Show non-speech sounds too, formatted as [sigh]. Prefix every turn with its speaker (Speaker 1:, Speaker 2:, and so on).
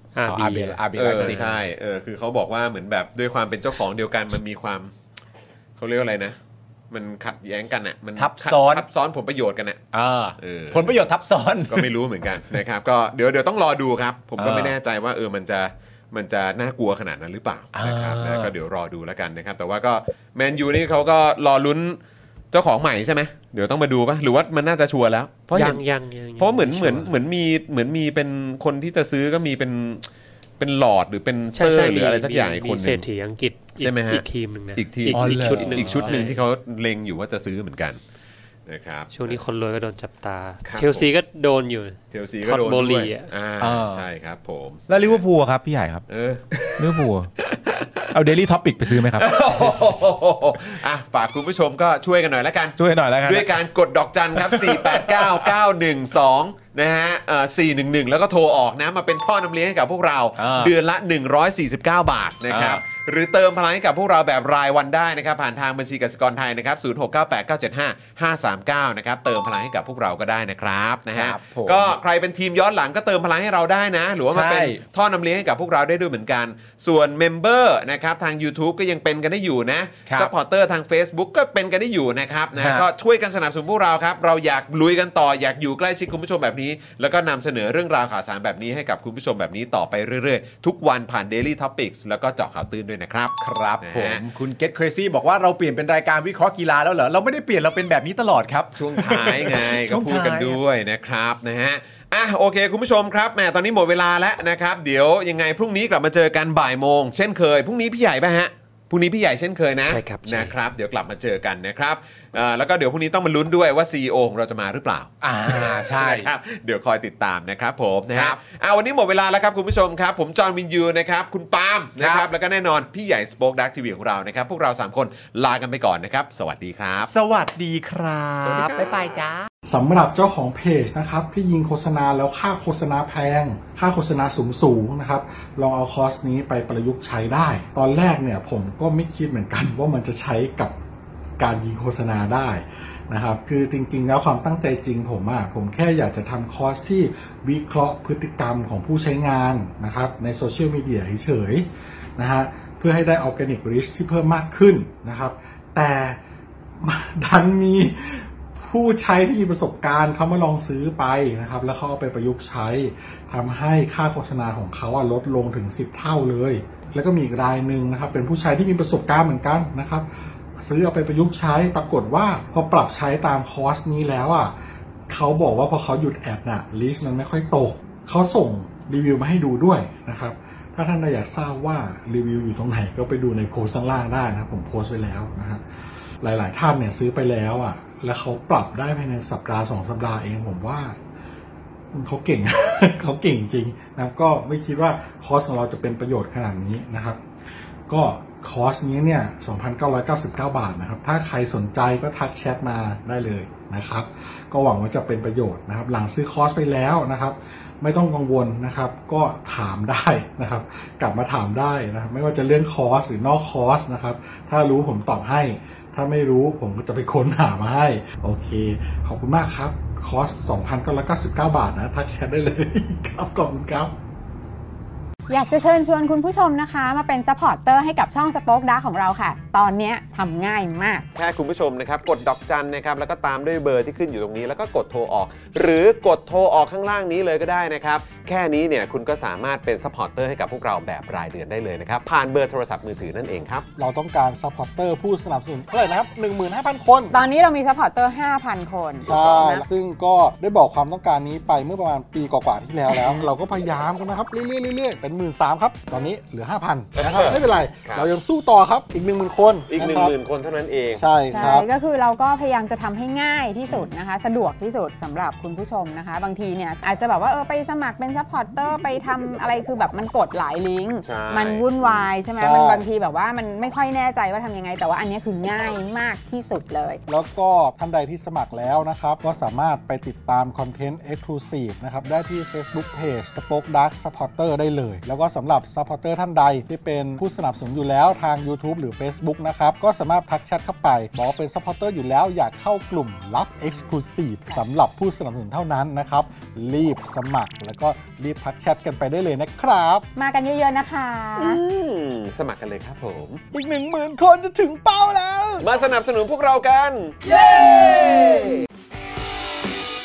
Speaker 1: อา
Speaker 2: อา
Speaker 1: บี
Speaker 2: เบลอาเบล
Speaker 3: เออ
Speaker 2: ไลฟ์ซิก
Speaker 3: ใช่เออคือเขาบอกว่าเหมือนแบบด้วยความเป็นเจ้าของเดียวกันมันมีความเขาเรียกว่าอะไรนะ มันขัดแย้งกันอ่ะมัน
Speaker 2: ทับซ้อน
Speaker 3: ทับซ้อนผลประโยชน์กันอ่ะ
Speaker 2: อ่า
Speaker 3: เออ
Speaker 2: ผลประโยชน์ทับซ้อน
Speaker 3: ก็ไม่รู้เหมือนกันนะครับ ก็เดี๋ยวเดี๋ยวต้องรอดูครับ ผมก็
Speaker 2: เออ
Speaker 3: ไม่แน่ใจว่าเออมันจะมันจะน่ากลัวขนาดนั้นหรือเปล่านะครับ
Speaker 2: อ่า
Speaker 3: แล้วก็เดี๋ยวรอดูแล้วกันนะครับ แต่ว่าก็แมนยูนี่เขาก็รอลุ้นเจ้าของใหม่ใช่ไหมเดี๋ยวต้องมาดูปะหรือว่ามันน่าจะชัวร์แล้ว เพราะ
Speaker 1: ยั
Speaker 3: เห็
Speaker 1: ง
Speaker 3: น
Speaker 1: ยังยังยัง
Speaker 3: เพราะเหมือน
Speaker 1: ไชัว
Speaker 3: เหมือนเหมือนมีเหมือนมีเป็นคนที่จะซื้อก็มีเป็นเป็นหลอดหรือเป็นเซ
Speaker 1: ใช่
Speaker 3: อ
Speaker 1: ใช่
Speaker 3: ร์หรืออะไร
Speaker 1: มี
Speaker 3: สักอย่างอีก
Speaker 1: มี
Speaker 3: คนห
Speaker 1: เศร
Speaker 3: นึ่
Speaker 1: ษ
Speaker 3: ง
Speaker 1: ฐีอังกฤษอีก
Speaker 3: ใช่ไหมฮะ
Speaker 1: อีกทีมหนึ่งนะ
Speaker 3: อีกทีม
Speaker 1: อีกอีกชุดหนึ่ง
Speaker 3: อีกชุดหนึ่งที่เขาเล็งอยู่ว่าจะซื้อเหมือนกันนะครับ
Speaker 1: ช่วงนี้คนรวยก็โดนจับตา
Speaker 3: ครับ
Speaker 1: เชลซีก็โดนอยู่
Speaker 3: เชลซีก็โดน
Speaker 1: พอตโบ
Speaker 3: ด้
Speaker 1: ลี
Speaker 3: วย
Speaker 1: อะ
Speaker 3: อ่า
Speaker 2: อ่า
Speaker 3: ใช่ครับผม
Speaker 2: แล้วลิเวอร์พูลครับพี่ใหญ่ครับ
Speaker 3: เออ
Speaker 2: ลิเวอร์พูลเอาเดลี่ท็อปิกไปซื้อไหมครับ
Speaker 3: [laughs] อ่ะฝากคุณผู้ชมก็ช่วยกันหน่อยละกัน
Speaker 2: ช่วยหน่อยแล้วกัน
Speaker 3: ด้วยการกดดอกจันครับ 489 912 นะฮะเอ่อ411 แล้วก็โทรออกนะ มาเป็นท่อน้ำเลี้ยงให้กับพวกเรา
Speaker 2: อ่า
Speaker 3: เดือนละ 149 บาทนะครับ
Speaker 2: อ่า
Speaker 3: หรือเติมพลังให้กับพวกเราแบบรายวันได้นะครับ ผ่านทางบัญชีกสิกรไทยนะครับ 0698975539 นะครับ เติมพลังให้กับพวกเราก็ได้นะครับนะฮะ
Speaker 2: ครับผม
Speaker 3: ก็ใครเป็นทีมย้อนหลังก็เติมพลังให้เราได้นะ หรือว่ามาเป็น
Speaker 2: ใช่
Speaker 3: ท่อนำเลี้ยงให้กับพวกเราได้ด้วยเหมือนกัน ส่วนเมมเบอร์นะครับทาง YouTube ก็ยังเป็นกันได้อยู่นะครับซัพพอร์เตอร์ทาง Facebook ก็เป็นกันได้อยู่นะครับนะ
Speaker 2: ฮะ
Speaker 3: ก็ช่วยกันสนับสนุนพวกเราครับ เราอยากลุยกันต่ออยากอยู่ใกล้ชิดคุณผู้ชมแบบนี้ แล้วก็นำเสนอเรื่องราวข่าวสารแบบนี้ให้กับคุณผู้ชมแบบนี้ต่อไปเรื่อยๆ ทุกวันผ่าน Daily Topics แล้วก็เจาะข่าวตื่นด้วยนะครับ
Speaker 2: ครับ
Speaker 3: นะฮะ
Speaker 2: ผมคุณ Get Crazy บอกว่าเราเปลี่ยนเป็นรายการวิเคราะห์กีฬาแล้วเหรอ เราไม่ได้เปลี่ยนเราเป็นแบบนี้ตลอดครับ
Speaker 3: ช่วงท้ายไง
Speaker 2: [laughs] ช่
Speaker 3: ก็
Speaker 2: วงท้าย
Speaker 3: พูดกันด้วยนะครับนะฮะอ่ะโอเค คุณผู้ชมครับแหมตอนนี้หมดเวลาแล้วนะครับ เดี๋ยวยังไงพรุ่งนี้กลับมาเจอกันบ่ายโมง เช่นเคยพรุ่งนี้พี่ใหญ่ป่ะฮะ พรุ่งนี้พี่ใหญ่เช่นเคยนะ
Speaker 1: ใช่ครับใช่
Speaker 3: นะครับ เดี๋ยวกลับมาเจอกันนะครับเอ่อแล้วก็เดี๋ยวพรุ่งนี้ต้องมาลุ้นด้วยว่า CEO ของเราจะมาหรือเปล่า
Speaker 2: อ่า ใช่
Speaker 3: นะครับเดี๋ยวคอยติดตามนะครับผมนะ
Speaker 2: ค
Speaker 3: ฮะ
Speaker 2: รับ
Speaker 3: อ่าวันนี้หมดเวลาแล้วครับคุณผู้ชมครับ ผมจอห์นวินยูนะครับ คุณปาล์มนะค
Speaker 2: ครั
Speaker 3: รับ
Speaker 2: บ
Speaker 3: แล้วก็แน่นอนพี่ใหญ่สป็อคดักทีวีของเรานะครับ พวกเรา 3 คนลากันไปก่อนนะครับ สวัสดีครับ
Speaker 2: สวัสดีครับ
Speaker 3: สวัสดีครับ
Speaker 2: บ๊ายบายจ้า
Speaker 4: สำหรับเจ้าของเพจนะครับที่ยิงโฆษณาแล้วค่าโฆษณาแพง ค่าโฆษณาสูงสูงๆนะครับลองเอาคอร์สนี้ไปประยุกต์ใช้ได้ ตอนแรกเนี่ยผมก็ไม่คิดเหมือนกัน ว่ามันจะใช้กับการยิงโฆษณาได้นะครับคือจริงๆแล้วความตั้งใจจริงผมอะผมแค่อยากจะทำคอร์สที่วิเคราะห์พฤติกรรมของผู้ใช้งานนะครับในโซเชียลมีเดียเฉยๆนะฮะเพื่อให้ได้ออร์แกนิกริชที่เพิ่มมากขึ้นนะครับ แต่ [laughs] ดันมี ผู้ใช้ที่มีประสบการณ์เขามาลองซื้อไปนะครับ แล้วเขาเอาไปประยุกต์ใช้ทำให้ค่าโฆษณาของเขาอะลดลงถึง 10 เท่าเลย แล้วก็มีอีกรายหนึ่งนะครับ เป็นผู้ใช้ที่มีประสบการณ์เหมือนกันนะครับ ซื้อเอาไปประยุกต์ใช้ปรากฏว่าพอปรับใช้ตามคอร์สนี้แล้วอ่ะเขาบอกว่าพอเขาหยุดแอดน่ะลิสต์มันไม่ค่อยตกเขาส่งรีวิวมาให้ดูด้วยนะครับ ถ้าท่านอยากทราบว่ารีวิวอยู่ตรงไหนก็ไปดูในโพสต์ข้างล่างได้นะครับผมโพสต์ไว้แล้วนะฮะ หลาย ๆ ท่านเนี่ยซื้อไปแล้วอ่ะ แล้วเขาปรับได้ภายในสัปดาห์สองสัปดาห์เองผมว่าเขาเก่ง [laughs] เขาเก่งจริงนะครับก็ไม่คิดว่าคอร์สของเราจะเป็นประโยชน์ขนาดนี้นะครับ ก็คอร์สนี้เนี่ย 2,999 บาทนะครับ ถ้าใครสนใจก็ทักแชทมาได้เลยนะครับ ก็หวังว่าจะเป็นประโยชน์นะครับ หลังซื้อคอร์สไปแล้วนะครับ ไม่ต้องกังวลนะครับ ก็ถามได้นะครับ กลับมาถามได้นะครับ ไม่ว่าจะเรื่องคอร์สหรือนอกคอร์สนะครับ ถ้ารู้ผมตอบให้ ถ้าไม่รู้ผมก็จะไปค้นหามาให้ โอเค ขอบคุณมากครับ คอร์ส 2,999 บาทนะ ทักแชทได้เลย ครับขอบคุณครับ
Speaker 5: อยากจะเชิญชวนคุณผู้ชมนะคะ มาเป็นซัพพอร์ตเตอร์ให้กับช่องสป็อคดาของเราค่ะ ตอนเนี้ยทำง่ายมาก
Speaker 3: แค่คุณผู้ชมนะครับ กดดอกจันนะครับแล้วก็ตามด้วยเบอร์ที่ขึ้นอยู่ตรงนี้แล้วก็กดโทรออก หรือกดโทรออกข้างล่างนี้เลยก็ได้นะครับ แค่นี้เนี่ยคุณก็สามารถเป็นซัพพอร์ตเตอร์ให้กับพวกเราแบบรายเดือนได้เลยนะครับผ่านเบอร์โทรศัพท์มือถือนั่นเองครับ
Speaker 4: เราต้องการซัพพอร์เตอร์ผู้สนับสนุนเท่าไหร่นะครับ 15,000 คน
Speaker 5: ตอนนี้เรามีซัพพอร์ตเตอร์ 5,000 คน
Speaker 4: ใช่
Speaker 5: นะ
Speaker 4: ซึ่งก็ได้บอกความต้องการนี้ไปเมื่อประมาณปีกว่าๆที่แล้วแล้ว เราก็พยายามกันนะครับ เรื่อยๆเรื่อยๆเป็น 1 3ื่นครับ ตอนนี้เหลือ 5,000นะครับ ไม่เป็นไร
Speaker 3: ครับ
Speaker 4: เรายังสู้ต่อครับอีก 10,000 คน
Speaker 3: อีก1
Speaker 4: ะครับ
Speaker 3: 0,000คนเท่านั้นเอง
Speaker 4: ใช่ค
Speaker 5: ใช่
Speaker 4: รับ
Speaker 5: ก็คือเราก็พยายามจะทำให้ง่ายที่สุดนะคะ สะดวกที่สุดสำหรับคุณผู้ชมนะคะ บางทีเนี่ยอาจจะแบบว่าเออไปสมัครเป็นซัพพอร์ตเตอร์ไปทำอะไรคือแบบมันกดหลายลิงก์
Speaker 3: ใช่
Speaker 5: มันวุ่นวายใช่ไหม
Speaker 4: ใช่
Speaker 5: มันบางทีแบบว่ามันไม่ค่อยแน่ใจว่าทำยังไง แต่ว่าอันเนี้ยคือง่ายมากที่สุดเลย
Speaker 4: แล้วก็ท่านใดที่สมัครแล้วนะครับ ก็สามารถไปติดตามคอนเทนต์ Exclusive นะครับ ได้ที่ Facebook Page Spoke Dark Supporter ได้เลย แล้วก็สำหรับ Supporter ท่านใดที่เป็นผู้สนับสนุนอยู่แล้วทาง YouTube หรือ Facebook นะครับ ก็สามารถทักแชทเข้าไป บอกเป็น Supporter อยู่แล้วอยากเข้ากลุ่มลับ Exclusive สำหรับผู้สนับสนุนเท่านั้นนะครับ รีบสมัคร แล้วก็รีบทักแชทกันไปได้เลยนะครับ
Speaker 5: มากันเยอะๆนะคะ
Speaker 3: อืมสมัครกันเลยครับผม
Speaker 4: อีก 1 0,000 คนจะถึงเป้าแล้ว
Speaker 3: มาสนับสนุนพวกเรากัน เย้